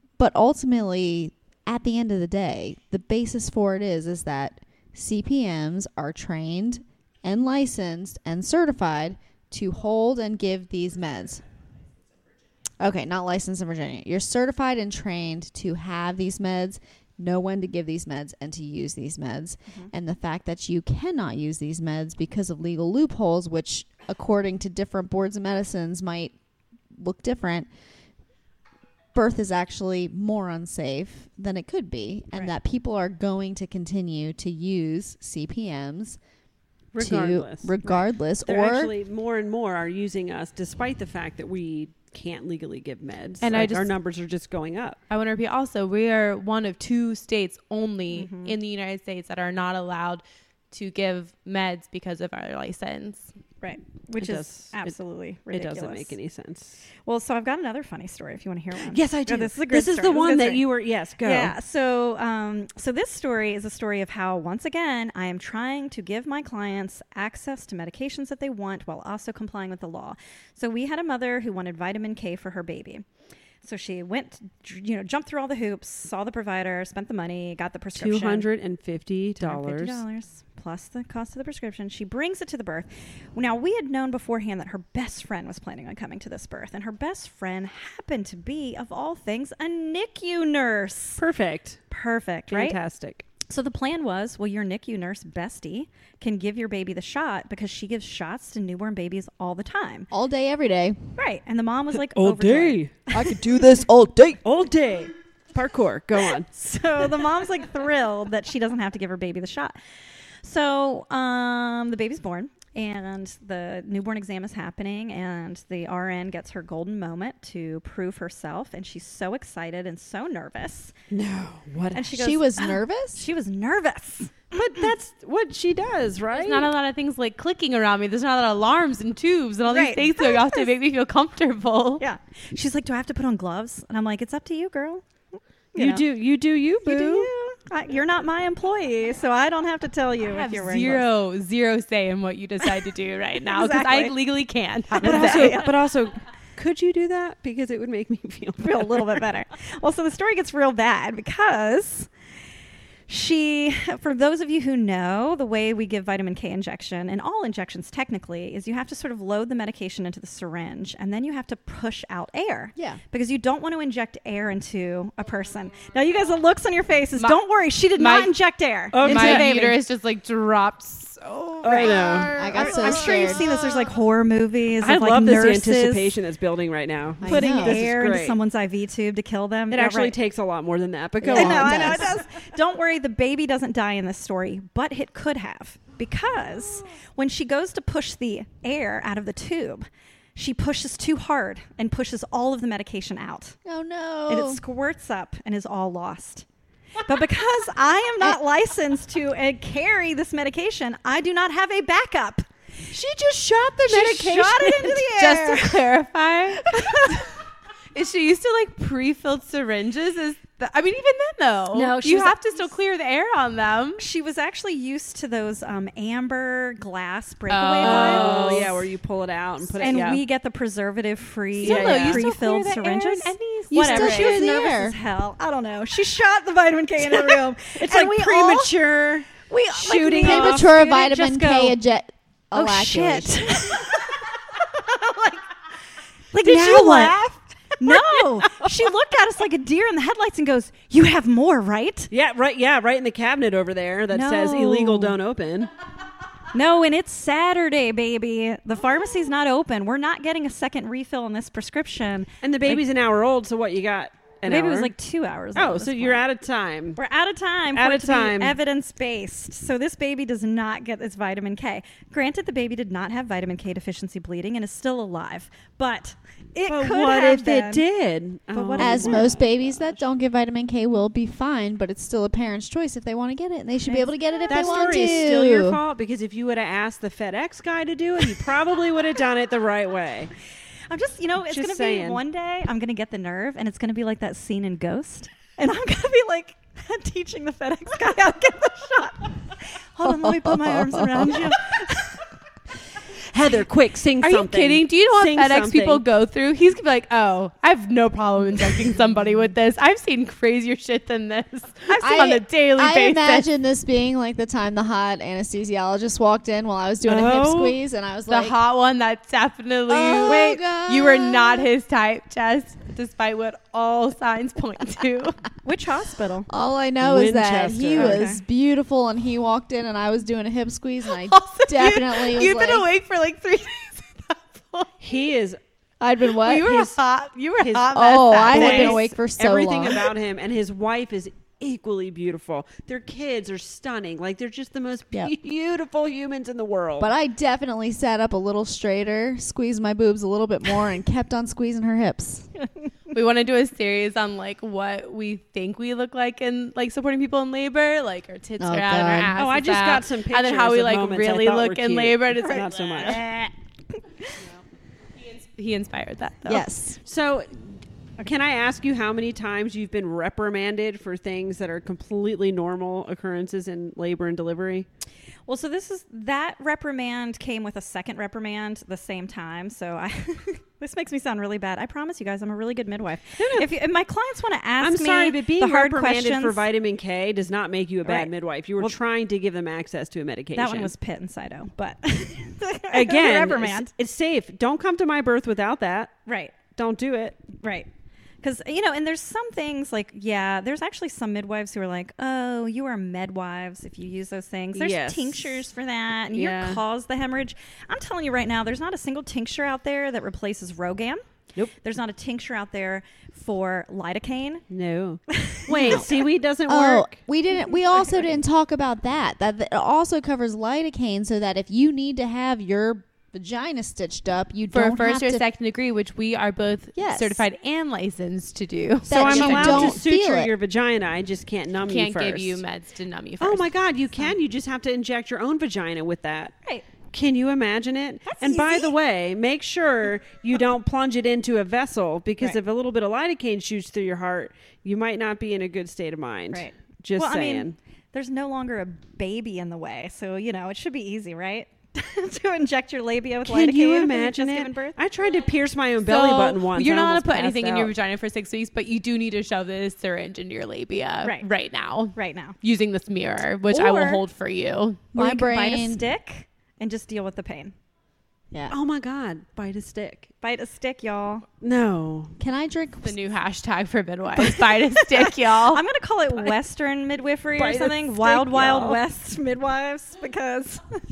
but ultimately, at the end of the day, the basis for it is is that CPMs are trained and licensed and certified to hold and give these meds. Okay, not licensed in Virginia. You're certified and trained to have these meds, know when to give these meds, and to use these meds. Mm-hmm. And the fact that you cannot use these meds because of legal loopholes, which, according to different boards of medicines, might look different, birth is actually more unsafe than it could be. And Right. that people are going to continue to use CPMs Regardless, to, regardless they're or. actually more and more are using us, despite the fact that we can't legally give meds, And I Like, our just- numbers are just going up. I want to repeat also, we are one of two states only Mm-hmm. in the United States that are not allowed to give meds because of our license. Right. Which It is does- it- absolutely It ridiculous. doesn't make any sense. Well, so I've got another funny story if you want to hear one. Yes, I Oh, do. this is a great this is the story. This is a one good that story. you were. Yes, go. Yeah. So, um, so this story is a story of how, once again, I am trying to give my clients access to medications that they want while also complying with the law. So, we had a mother who wanted vitamin K for her baby. So she went, you know, jumped through all the hoops, saw the provider, spent the money, got the Two prescription. hundred and fifty dollars. $150 plus the cost of the prescription. She brings it to the birth. Now, we had known beforehand that her best friend was planning on coming to this birth, and her best friend happened to be, of all things, a NICU nurse. Perfect. Perfect, right? Fantastic. So the plan was, well, your NICU nurse bestie can give your baby the shot because she gives shots to newborn babies all the time. all day, every day. Right. And the mom was like, All overjoyed. day. I could do this all day. All day. Parkour. Go on. So the mom's like thrilled that she doesn't have to give her baby the shot. So um, the baby's born and the newborn exam is happening and the RN gets her golden moment to prove herself and she's so excited and so nervous. No. What? And she goes she was "Oh." nervous. She was nervous. But that's what she does, right? There's not a lot of things like clicking around me. There's not a lot of alarms and tubes and all Right. these things that have to make me feel comfortable. Yeah. She's like, "Do I have to put on gloves?" And I'm like, "It's up to you, girl." you know. do. You do. You boo. You do you. I, you're not my employee, so I don't have to tell you I if have you're wearing gloves. zero, zero say in what you decide to do right now because Exactly. I legally can't. But also, but also, Could you do that? Because it would make me feel feel a little bit better. Well, so the story gets real bad because she, for those of you who know, the way we give vitamin K injection and all injections technically is you have to sort of load the medication into the syringe and then you have to push out air. Yeah. Because you don't want to inject air into a person. Now, you guys, the looks on your faces, don't worry, she did my- Oh, not inject air. into my the baby. uterus just like dropped so I know. far. I got so I'm sure you've scared. seen this. There's like horror movies. I of, like, love this nurses anticipation that's building right now. I Putting know. This is air into great. someone's IV tube to kill them. It Yeah, actually right. takes a lot more than that, but go Yeah. I on. know, it I know it does. does. Don't worry, the baby doesn't die in this story, but it could have. Because when she goes to push the air out of the tube, she pushes too hard and pushes all of the medication out. Oh no! And it squirts up and is all lost. But because I am not licensed to uh, carry this medication, I do not have a backup. she just shot the medication. shot it into the air. Just to clarify, is she used to like pre-filled syringes? Is th- I mean, even then though, No, she you was- have to still clear the air on them. She was actually used to those um, amber glass breakaway Oh. ones. Oh yeah, where you pull it out and put and it. Yeah. we get the preservative free uh, Still, Yeah, though, yeah. you still clear pre-filled the air in syringes any- You still Whatever. clear she was the nervous air. as hell i don't know she shot the vitamin k in the room it's like And we all- premature. we like, shooting we all off. stood Premature and vitamin just go, K eject. oh elaculation. shit like, like now what no she looked at us like a deer in the headlights and goes you have more right Yeah, right. Yeah, right in the cabinet over there that says No. illegal don't open. no and it's saturday baby the pharmacy's not open we're not getting a second refill on this prescription And the baby's an hour old, so what you got? An Maybe hour? it was like two hours old Oh, at so this you're point. out of time. We're out of time. Out for of it to time. Evidence based. So this baby does not get its vitamin K. Granted, the baby did not have vitamin K deficiency bleeding and is still alive, but it But could what have if been. it did? But what As Oh, most babies that don't get vitamin K will be fine, but it's still a parent's choice if they want to get it, and they should be able to get it if that they want story to. is still your fault because if you would have asked the FedEx guy to do it, he probably would have done it the right way. I'm just, you know, it's Just going to be saying. one day I'm going to get the nerve and it's going to be like that scene in Ghost. And I'm going to be like teaching the FedEx guy how to get the shot. Hold on, let me put my arms around you. Heather, quick, sing Are something. you kidding? Do you know what Sing FedEx something. people go through? He's gonna be like, "Oh, I have no problem injecting somebody with this. I've seen crazier shit than this I- on a daily I basis." imagine this being like the time the hot anesthesiologist walked in while I was doing a hip Oh, squeeze, and I was the like, hot one that definitely Oh, wait God. you were not his type chest despite what all signs point to Which hospital? All I know is that he Winchester. was Okay. beautiful, and he walked in, and I was doing a hip squeeze, and I Also, you- definitely was you've like, been awake for like three days at that point He is I'd been what? you were his- hot you were his- hot Oh, I mess had that been day. awake for so everything long. about him and his wife is equally beautiful. Their kids are stunning. Like they're just the most Yep. beautiful humans in the world. but I definitely sat up a little straighter, squeezed my boobs a little bit more, and kept on squeezing her hips. we want to do a series on like what we think we look like in like supporting people in labor like our tits Oh, are out and our God. ass Oh, I is just out. got some and then how pictures we of like moments I really thought were look in cute. labor and it's Not so much. he, ins- he inspired that though Yes. so can I ask you how many times you've been reprimanded for things that are completely normal occurrences in labor and delivery? Well, so this is that reprimand came with a second reprimand the same time. So I, this makes me sound really bad. I promise you guys, I'm a really good midwife. If, you, if my clients want to ask I'm me, sorry, but being the hard reprimanded questions, for vitamin K does not make you a bad Right. midwife. You were Well- trying to give them access to a medication. that one was Pitt and Saito, but again reprimand. It's, it's safe. Don't come to my birth without that. Right, Don't do it. right. Because you know, and there's some things like yeah, there's actually some midwives who are like, oh, you are medwives if you use those things. There's Yes. tinctures for that, and you Yeah. cause the hemorrhage. I'm telling you right now, there's not a single tincture out there that replaces Rogan. Nope. There's not a tincture out there for lidocaine. No. Wait, seaweed doesn't Oh, work. we didn't. We also didn't talk about that. That th- it also covers lidocaine, so that if you need to have your vagina stitched up, you for don't first have or to second degree, which we are both Yes. certified and licensed to do. So that I'm you allowed don't to feel suture it. your vagina. I just can't numb you Can't first. give you meds to numb you first. Oh my God, you can. You just have to inject your own vagina with that. Right. Can you imagine it? That's and by easy. the way, make sure you don't plunge it into a vessel because Right. if a little bit of lidocaine shoots through your heart, you might not be in a good state of mind. Right. Just well, saying. I mean, there's no longer a baby in the way, so you know it should be easy, right? to inject your labia with Can lidocaine you when imagine just it? given birth? I tried to pierce my own belly button once. You're I not almost gonna put passed anything in your out. vagina for six weeks, but you do need to shove this syringe into your labia Right. right now. Right now. Using this mirror, which I will Or- hold for you. Or My you can bite a brain- stick and just deal with the pain. Yeah. Oh my god! Bite a stick. Bite a stick, y'all. No. Can I drink? The new hashtag for midwives. Bite a stick, y'all. I'm gonna call it Western midwifery Oh. bite or a something. stick, Wild Wild y'all. West midwives because